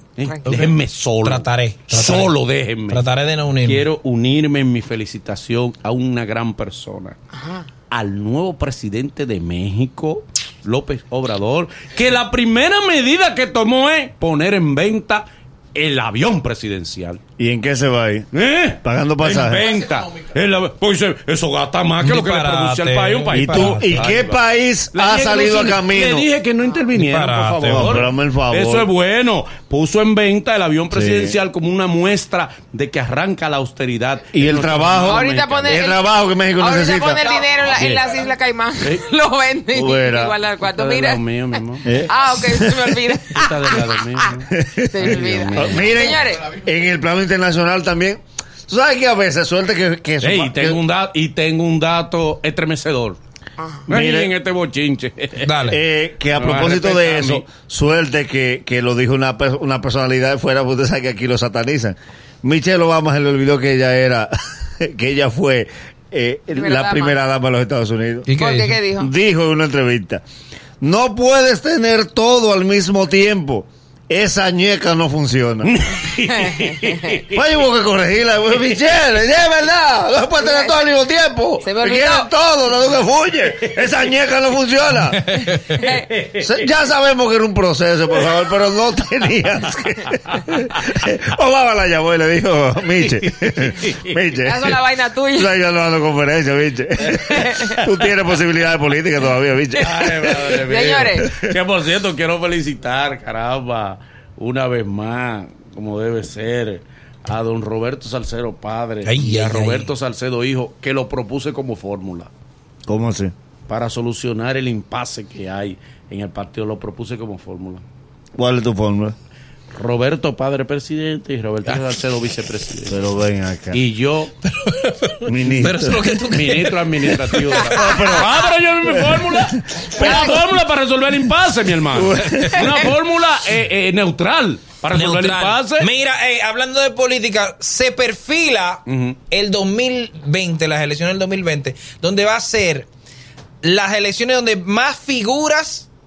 ¿eh? Tranquilo. Déjenme solo. Trataré, trataré. Solo déjenme. Trataré de no unirme. Quiero unirme en mi felicitación a una gran persona. Ajá. Al nuevo presidente de México, López Obrador, que la primera medida que tomó es poner en venta el avión presidencial. ¿Y en qué se va a ir? ¿Eh? Pagando pasajes. En venta. El ave- pues eh, eso gasta más que lo que le Disparate. produce al país. Un país ¿Y tú? ¿Y qué país Le ha dije que salido no a se- camino? Le dije que no intervinieran, Disparate. por favor. Hazme el favor. Eso es bueno. Puso en venta el avión presidencial como una muestra de que arranca la austeridad. Y en el trabajo. Ahorita pone El trabajo que México ahorita necesita. pone el dinero en, la- en las Islas Caimán. Sí. Lo vende y Fuera. igual al cuarto. Está del Mira. lado mío, mi amor. ¿Eh? Ah, ok, se me olvida. Está del lado mío. ¿no? se me olvida. Ah, Miren, Señores. en el plano internacional también. Tú sabes que a veces suerte que, que eso- Ey, que- tengo un da- y tengo un dato estremecedor. Mire. Miren este bochinche. Dale. Eh, que a Me va a propósito de a eso, suerte que, que lo dijo una, una personalidad de fuera, porque usted sabe que aquí lo satanizan. Michelle Obama se le olvidó que ella era, que ella fue eh, Primera la dama. primera dama de los Estados Unidos. ¿Y ¿Por qué? dice? ¿Qué dijo? Dijo en una entrevista, no puedes tener todo al mismo tiempo. Esa ñeca no funciona. Oye, hubo que corregirla. Pues, Michelle, es verdad. No se puede tener todo al mismo tiempo. Se me quieren todo, no que fuye. Esa ñeca no funciona. Se- Ya sabemos que era un proceso, por favor, pero no tenías que. Obama la llamó y le dijo, Miche, Miche. Eso es la vaina tuya. Tú estás dando conferencia, Miche. Tú tienes posibilidades políticas todavía, Miche. Ay, madre mía. Señores. Que por cierto, quiero felicitar, caramba, una vez más, como debe ser, a don Roberto Salcedo padre Ay, y a ay, Roberto Salcedo hijo, que lo propuse como fórmula ¿Cómo así? para solucionar el impasse que hay en el partido. Lo propuse como fórmula. ¿Cuál es tu fórmula? Roberto padre presidente y Roberto Salcedo vicepresidente. Pero ven acá. Y yo, Ministro. Pero eso es lo que tú quieres. ministro administrativo. la- Ah, pero yo mi fórmula. Una fórmula para resolver el impasse, mi hermano. Una fórmula eh, eh, neutral para resolver el Neutral. impasse. Mira, eh, hablando de política, se perfila el 2020, las elecciones del 2020, donde va a ser las elecciones donde más figuras